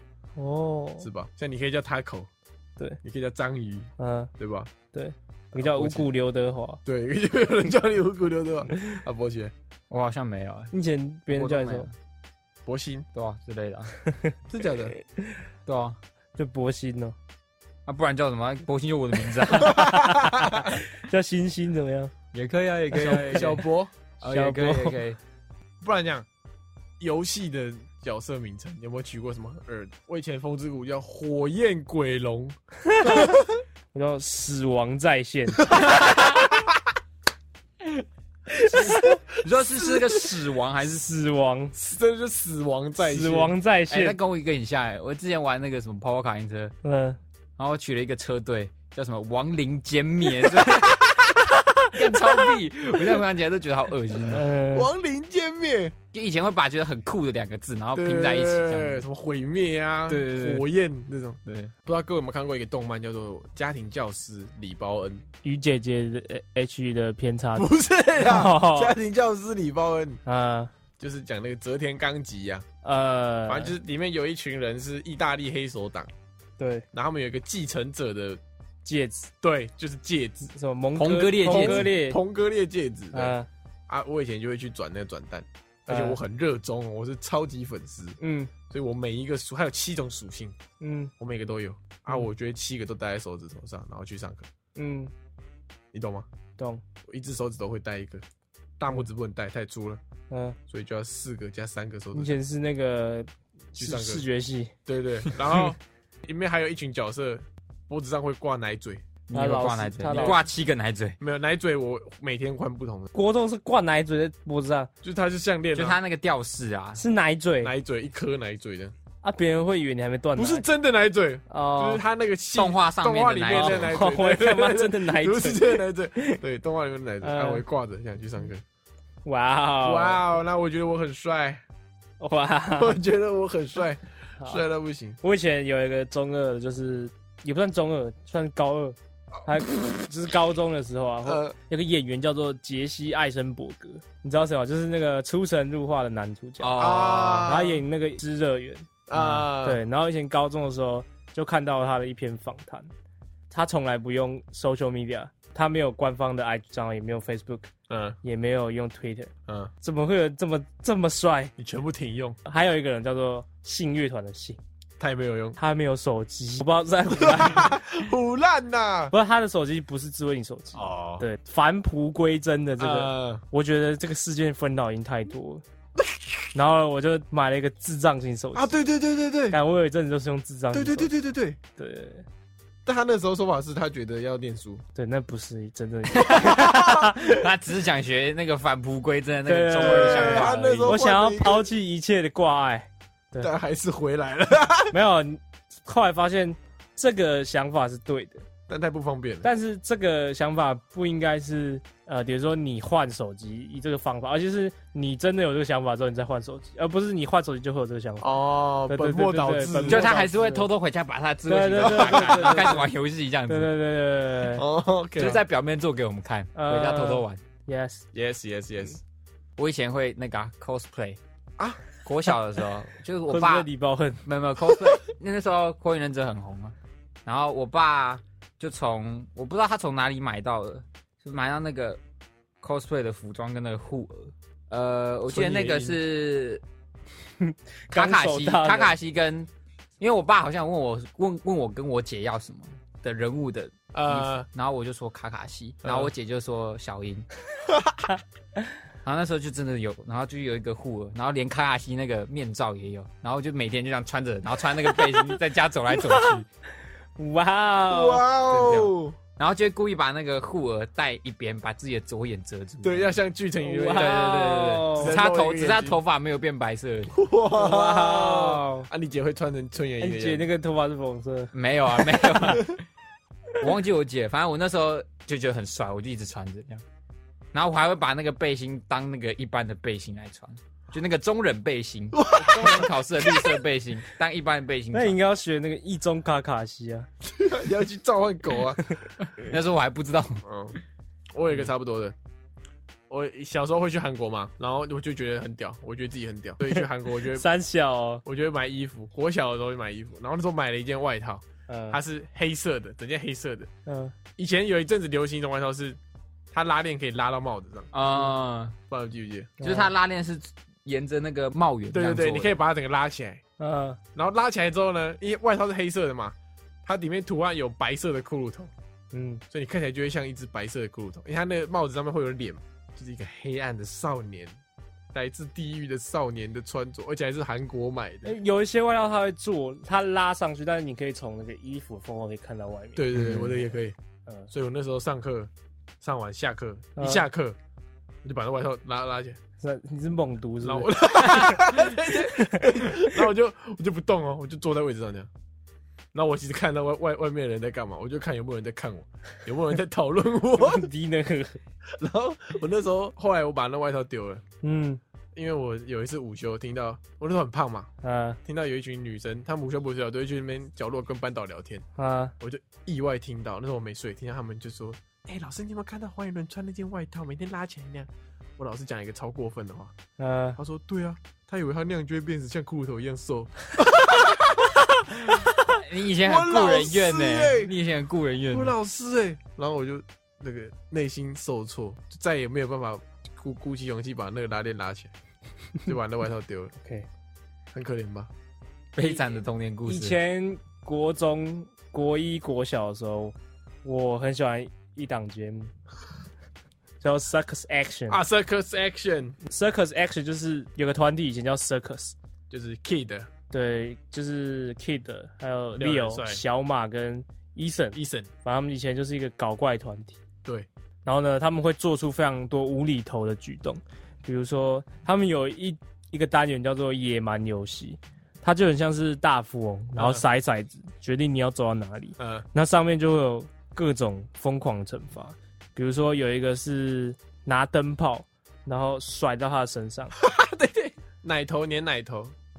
哦。哦，是吧？像你可以叫 Taco，对，你啊可以叫章鱼， 嗯，对吧？对，你叫五谷刘德华。对， 有人叫你五谷流对吧？啊，博学，我好像没有、欸，以前别人叫你什我都么没？博鑫，对啊之类的啊，真假 的？对啊，就博鑫哦，啊不然叫什么？博鑫就我的名字啊，叫星星怎么样？ 也可以啊，也可以啊，也可以小博，啊也可以，也可以。不然这样，游戏的角色名称有没有取过什么很耳的？我以前风之谷叫火焰鬼龙，我叫 死亡在线。你说是是个死亡还是？死亡，这就是死亡在线死，亡在 哎、那线。跟我一个很像哎、我之前玩那个什么跑跑卡丁车，嗯，然后我取了一个车队叫什么“亡灵歼灭”， 是吧更超屁！我现在回想起来都觉得好恶心哦。呃，亡灵歼灭就以前会把觉得很酷的两个字，啊然后拼在一起这对样子。什么毁灭啊，对对对火焰那种。对，不知道各位有没有看过一个动漫叫做《家庭教师李包恩与姐姐的 H E 的偏差》？ 不是啦，哦家庭教师李包恩啊，就是讲那个泽田纲吉呀，呃，反正就是里面有一群人是意大利黑手党，对然后他们有一个继承者的，戒指，对，就是戒指，什么蒙彭格列戒指蒙哥列，哦同割裂戒指。对嗯啊，我以前就会去转那个转蛋，而且我很热衷哦，我是超级粉丝，嗯所以我每一个属还有七种属性，嗯我每个都有啊。嗯我觉得七个都戴在手指头上，然后去上课，嗯，你懂吗？懂，我一只手指头会戴一个，大拇指不能戴，太粗了，嗯，所以就要四个加三个手以指。前是那个去视上课视觉系，对对，然后里面还有一群角色，脖子上会挂奶嘴，你有挂奶嘴他，老你是挂七个奶嘴，没有奶嘴，我每天换不同的，国中是挂奶嘴在脖子上，就是它是项链啊，就他那个吊饰啊，是奶嘴奶嘴一颗奶嘴的，啊，别人会以为你还没断奶，不是真的奶嘴，就哦是，他 那个戏动画上面动的画里面的奶奶哦嘴，我对他妈真 的奶不是嘴，真的奶嘴，对，动画里面的奶嘴，嗯啊，我会挂着想去上课。哇哦哇哦，那我觉得我很帅， 哇哦我觉得我很帅，好帅到不行。我以前有一个中二的，就是也不算中二，算高二， 他就是高中的时候啊，呃，有个演员叫做杰西·艾森伯格，你知道谁吗？就是那个出神入化的男主角，哦啊，他演那个《知热园》啊，对，然后以前高中的时候就看到他的一篇访谈，他从来不用 social media，他没有官方的 IG 账号，也没有 Facebook，嗯也没有用 Twitter，嗯，怎么会有这么这么帅？你全部停用，还有一个人叫做信乐团的信，太没有用，他没有手机，我不知道在胡乱。腐烂呐。不过他的手机不是智慧型手机。哦，对，返璞归真的这个，呃我觉得这个事件纷扰已经太多了。然后我就买了一个智障型手机。啊，对对对对对，但我有一阵子都是用智障型对手对对机。对对对。对对但他那时候说法是他觉得要念书，对那不是真的。他只是想学那个返璞归真的那对个中二想他法那而时候已。我想要抛弃一切的挂碍。对但还是回 来了，没有，后来发现这个想法是对的，但太不方便了。但是这个想法不应该是呃，比如说你换手机以这个方法，而且是你真的有这个想法之后你再换手机，而不是你换手机就会有这个想法。哦，对对本对末倒对对置本，末就他还是会偷偷回家把他的智慧对型对手对机打对对开，对然后 开始玩游戏这样对子，对对对对对哦，OK，就在表面做给我们看，呃回家偷偷玩。 ，yes， yes yes yes，我以前会那个啊 cosplay 啊啊，国小的时候就 是我我是爸礼包恨，没有没有 cosplay，那 那时候《火影忍者》很红嘛，然后我爸就从我不知道他从哪里买到的，就买到那个 cosplay 的服装跟那个护额。呃，我记得那个是卡刚卡西，手到的卡卡西跟，因为我爸好像问我问问我跟我姐要什么的人物的，呃，然后我就说卡卡西，然后我姐就说小樱。然后那时候就真的有，然后就有一个护额，然后连卡卡西那个面罩也有，然后就每天就这样穿着，然后穿那个背心在家走来走去，哇哦，哇哦，然后就会故意把那个护额戴一边，把自己的左眼遮住。对，要像剧情一对样对哇对对对，只差头，只差头发没有变白色而已，哇哇！哦，啊，你姐会穿成春哎元一你姐的那样个头发是粉红色的，没有啊，没有、啊。 我忘记我姐，反正我那时候就觉得很帅，我就一直穿着这样，然后我还会把那个背心当那个一般的背心来穿。就那个中忍 背心，中忍考试的绿色背心， 当一般的背心那穿你应。该要学那个一中卡卡西啊，子，你要去召唤狗 啊！那时候我还不知道嗯，我有一个差不多的。我小时候会去韩国嘛，然后我就觉得很屌，我觉得自己很 屌，所以去韩国我就会三小哦，我就会买衣服。我小的时候就买衣服，然后那时候买了一件外套，嗯它是黑色的，整件黑色的。嗯，以前有一阵子流行一种外套是，它拉链可以拉到帽子上，啊、不知道你记不记得？就是它拉链是沿着那个帽檐这对对样做对，的。你可以把它整个拉起来，嗯，然后拉起来之后呢，因为外套是黑色的嘛，它里面图案有白色的骷髅头，嗯所以你看起来就会像一只白色的骷髅头，因为它那个帽子上面会有脸，就是一个黑暗的少年，来自地狱的少年的穿着，而且还是韩国买的。哎嗯，有一些外套它会做，它拉上去，但是你可以从那个衣服缝口可以看到外面，，对对对，嗯我的也可以。嗯所以我那时候上课，上完下课嗯一下课，我你就把那外套拉拉起来，是啊你是猛毒是然后 不我 是？，然后我就我就不动哦，我就坐在位置上这样。然后我其实看到外外外面的人在干嘛，我就看有没有人在看我，有没有人在讨论我。 低能儿，然后我那时候后来我把那外套丢了，嗯因为我有一次午休听到我那时候很胖嘛，啊听到有一群女生，她们午休不睡觉，都会去那边角落跟班导聊天。啊，我就意外听到，那时候我没睡，听到他们就说：“哎、老师，你有没有看到黄雨伦穿那件外套，每天拉起来那样？”我老师讲一个超过分的话，呃，他说：“对啊，他以为他那样就会变成像骷髅头一样瘦。你以前很顾人怨呢、我老师欸你以前很顾人”怨我。老师哎、然后我就那个内心受挫，就再也没有办法鼓鼓起勇气把那个拉链拉起来，就把那外套丢了， OK。很可怜吧？悲惨的童年故事。以前国中国一国小的时候，我很喜欢一档节目，叫 Circus Action 啊，circus action Circus Action 就是有个团体以前叫 Circus，就是 kid 对，就是 Kid 还有廖元 Leo 帅小马跟 Eason， Eason，反正他们以前就是一个搞怪团体。对，然后呢，他们会做出非常多无厘头的举动，比如说他们有一一个单元叫做野蛮游戏，它就很像是大富翁，然后嗯骰骰子、决定你要走到哪里，呃，那上面就会有各种疯狂的惩罚，比如说有一个是拿灯泡，然后甩到他的身上，奶头粘奶头